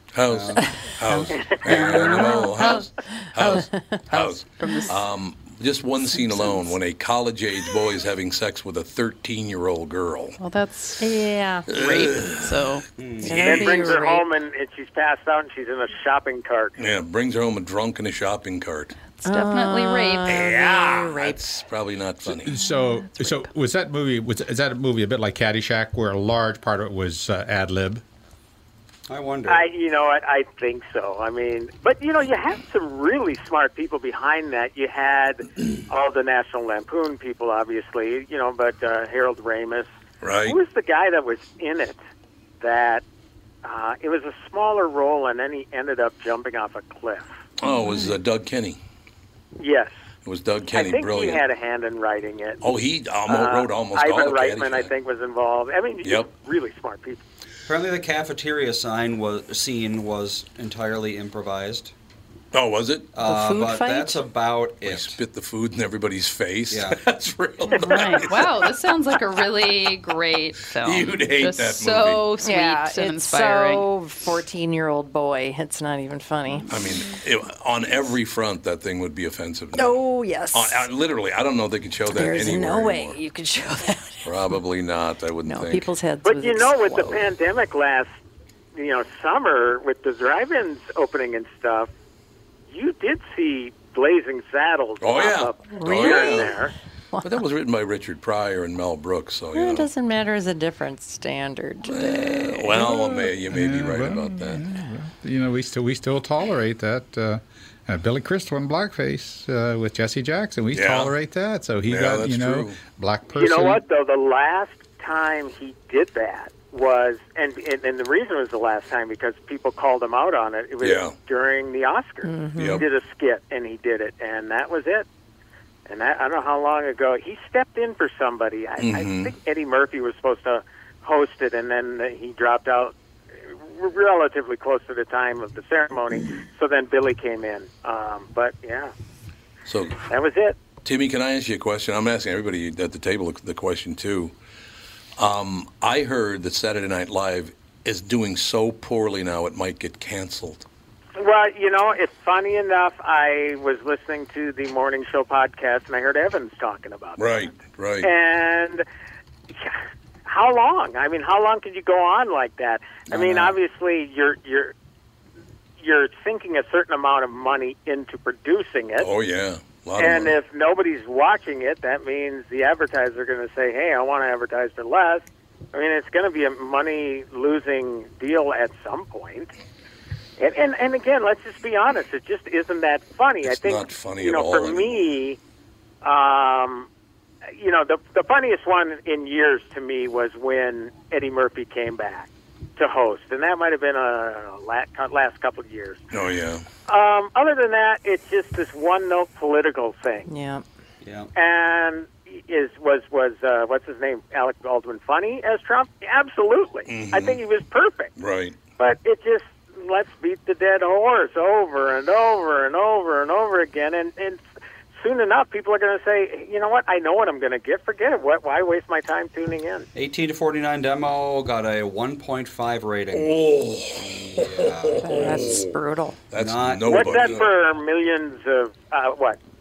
House, house, animal house, house, house. From this, Um, just one scene alone when a college age boy is having sex with a 13 year old girl. well, that's Yeah. rape. So And That'd then brings her rape. home and, and she's passed out and she's in a shopping cart. Yeah, brings her home a drunk in a shopping cart. it's definitely rape. Yeah, that's probably not funny. So, so was that movie? Was is that a movie a bit like Caddyshack, where a large part of it was uh, ad lib? I wonder. I, you know what? I think so. I mean, but you know, you had some really smart people behind that. You had all the National Lampoon people, obviously. You know, but uh, Harold Ramis. Right. Who was the guy that was in it? That uh, it was a smaller role, and then he ended up jumping off a cliff. Oh, it was uh, Doug Kenney. Yes, It was Doug Kenney. I think Brilliant. he had a hand in writing it. oh, he almost Uh, wrote almost Ivan all of Reitman, I think, was involved. I mean, Yep. really smart people. Apparently, the cafeteria sign was scene was entirely improvised. Oh, was it? Uh, food but fight? that's about They it. spit the food in everybody's face. Yeah. that's real. Right. Wow, this sounds like a really great film. You'd hate Just that so sweet yeah, and it's inspiring. so 14 year old boy. It's not even funny. I mean, it, on every front, that thing would be offensive. now. Oh, yes. On- uh, literally, I don't know if they could show that There's anywhere no way anymore. you could show that. Probably not. I wouldn't No, think. people's heads But you know, with the pandemic last, you know, summer with the drive-ins opening and stuff, you did see Blazing Saddles Oh, pop yeah. up Oh, here yeah. and there. But that was written by Richard Pryor and Mel Brooks, so you It know. doesn't matter. It's a different standard today. Well, may, you may be right about that. You know, we still we still tolerate that. Uh, uh, Billy Crystal in blackface uh, with Jesse Jackson. We Yeah. tolerate that. So he Yeah, got you know true. black person. You know what though? The last time he did that was, and, and and the reason was the last time because people called him out on it. It was Yeah. during the Oscars. Mm-hmm. He did a skit and he did it, and that was it. And that, I don't know how long ago he stepped in for somebody. I, Mhm. I think Eddie Murphy was supposed to host it, and then he dropped out relatively close to the time of the ceremony. So then Billy came in. Um, but yeah, So, that was it. Timmy, can I ask you a question? I'm asking everybody at the table the question too. Um, I heard that Saturday Night Live is doing so poorly now it might get canceled. Well, you know, it's funny enough. I was listening to the morning show podcast, and I heard Evans talking about Right, right. it. And how long? I mean, how long could you go on like that? I mean, obviously, you're you're you're sinking a certain amount of money into producing it. Oh yeah, a lot of and if nobody's watching it, that means the advertisers are going to say, "Hey, I want to advertise for less." I mean, it's going to be a money losing deal at some point. And, and and again, let's just be honest. It just isn't that funny. It's I think not funny you at know, all for anymore. me, um, you know, the the funniest one in years to me was when Eddie Murphy came back to host, and that might have been a last, last couple of years. Oh yeah. Um, other than that, it's just this one note political thing. Yeah. Yeah. And is was was uh, what's his name? Alec Baldwin funny as Trump? Absolutely. I Mhm. think he was perfect. Right. But it just let's beat the dead horse over and over and over and over again, and and soon enough, people are going to say, you know what? I know what I'm going to get. Forget it. What? Why waste my time tuning in? 18 to 49 demo got a 1.5 rating. Oh, That's brutal. That's Not- What's that for millions of uh, what?